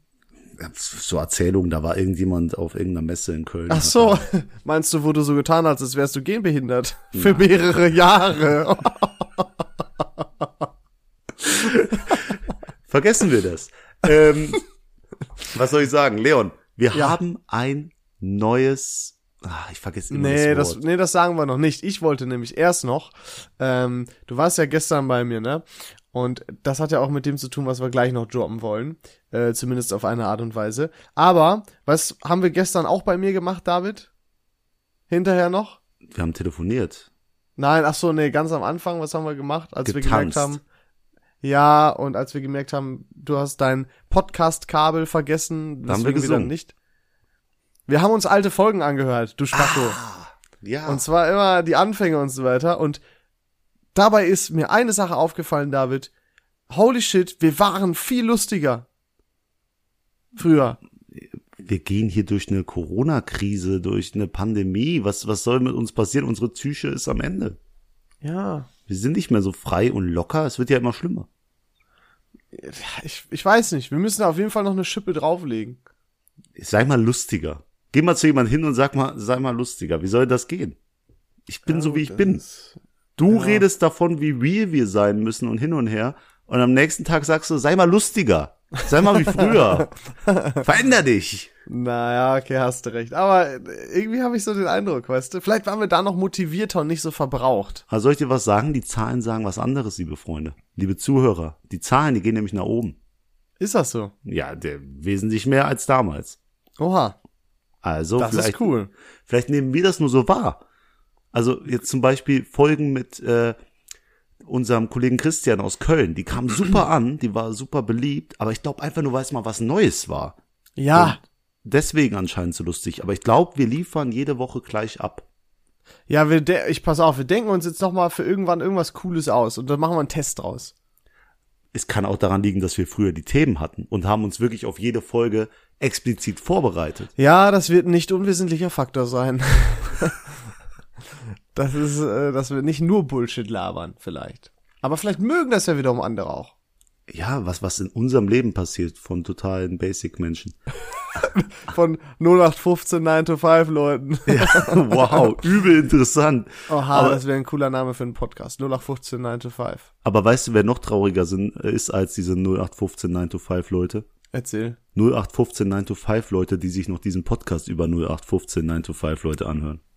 So Erzählungen, da war irgendjemand auf irgendeiner Messe in Köln. Ach so, meinst du, wo du so getan hast, als wärst du gehbehindert? Für mehrere Jahre. Vergessen wir das. ähm, was soll ich sagen? Leon, wir haben ein neues. Ah, ich vergesse immer nee, das das, Wort. nee, das sagen wir noch nicht. Ich wollte nämlich erst noch, ähm, du warst ja gestern bei mir, ne? Und das hat ja auch mit dem zu tun, was wir gleich noch droppen wollen. Äh, zumindest auf eine Art und Weise. Aber, was haben wir gestern auch bei mir gemacht, David? Hinterher noch? wir haben telefoniert. Nein, ach so, nee, ganz am Anfang, was haben wir gemacht, als wir gemerkt Getanzt. haben? Ja, und als wir gemerkt haben, du hast dein Podcast-Kabel vergessen, Da haben wir deswegen gesungen. nicht. Wir haben uns alte Folgen angehört, du Spacko. Ah. Ja. Und zwar immer die Anfänge und so weiter. Und dabei ist mir eine Sache aufgefallen, David. Holy shit, wir waren viel lustiger. Früher. wir gehen hier durch eine Corona-Krise, durch eine Pandemie. Was, was soll mit uns passieren? Unsere Psyche ist am Ende. Ja. Wir sind nicht mehr so frei und locker. Es wird ja immer schlimmer. Ich, ich weiß nicht. Wir müssen auf jeden Fall noch eine Schippe drauflegen. Sei mal lustiger. Geh mal zu jemand hin und sag mal, sei mal lustiger. Wie soll das gehen? Ich bin so, wie ich bin. Du redest davon, wie real wir sein müssen und hin und her. Und am nächsten Tag sagst du, sei mal lustiger. Sei mal wie früher. Veränder dich. Naja, okay, hast du recht. Aber irgendwie habe ich so den Eindruck, weißt du? Vielleicht waren wir da noch motivierter und nicht so verbraucht. Also soll ich dir was sagen? Die Zahlen sagen was anderes, liebe Freunde, liebe Zuhörer. Die Zahlen, die gehen nämlich nach oben. Ist das so? Ja, der, wesentlich mehr als damals. Oha, Also das vielleicht, ist cool. vielleicht nehmen wir das nur so wahr. Also jetzt zum Beispiel Folgen mit äh, unserem Kollegen Christian aus Köln. Die kam super an, die war super beliebt, aber ich glaube einfach nur, weil es mal was Neues war. Ja, Deswegen anscheinend so lustig. Aber ich glaube, wir liefern jede Woche gleich ab. ja, wir de ich pass auf, wir denken uns jetzt noch mal für irgendwann irgendwas Cooles aus und dann machen wir einen Test draus. Es kann auch daran liegen, dass wir früher die Themen hatten und haben uns wirklich auf jede Folge explizit vorbereitet. Ja, das wird ein nicht unwesentlicher Faktor sein. das ist, äh, dass wir nicht nur Bullshit labern, vielleicht. Aber vielleicht mögen das ja wiederum andere auch. Ja, was, was in unserem Leben passiert von totalen Basic-Menschen. Von 0815 9 to 5 Leuten. wow, übel interessant. Oha, das wäre ein cooler Name für einen Podcast. 0815 9 to 5. Aber weißt du, wer noch trauriger sind, äh, ist als diese 0815 9 to 5 Leute? Erzähl. 0815 9 to 5 Leute, die sich noch diesen Podcast über 0815 9 to 5 Leute anhören.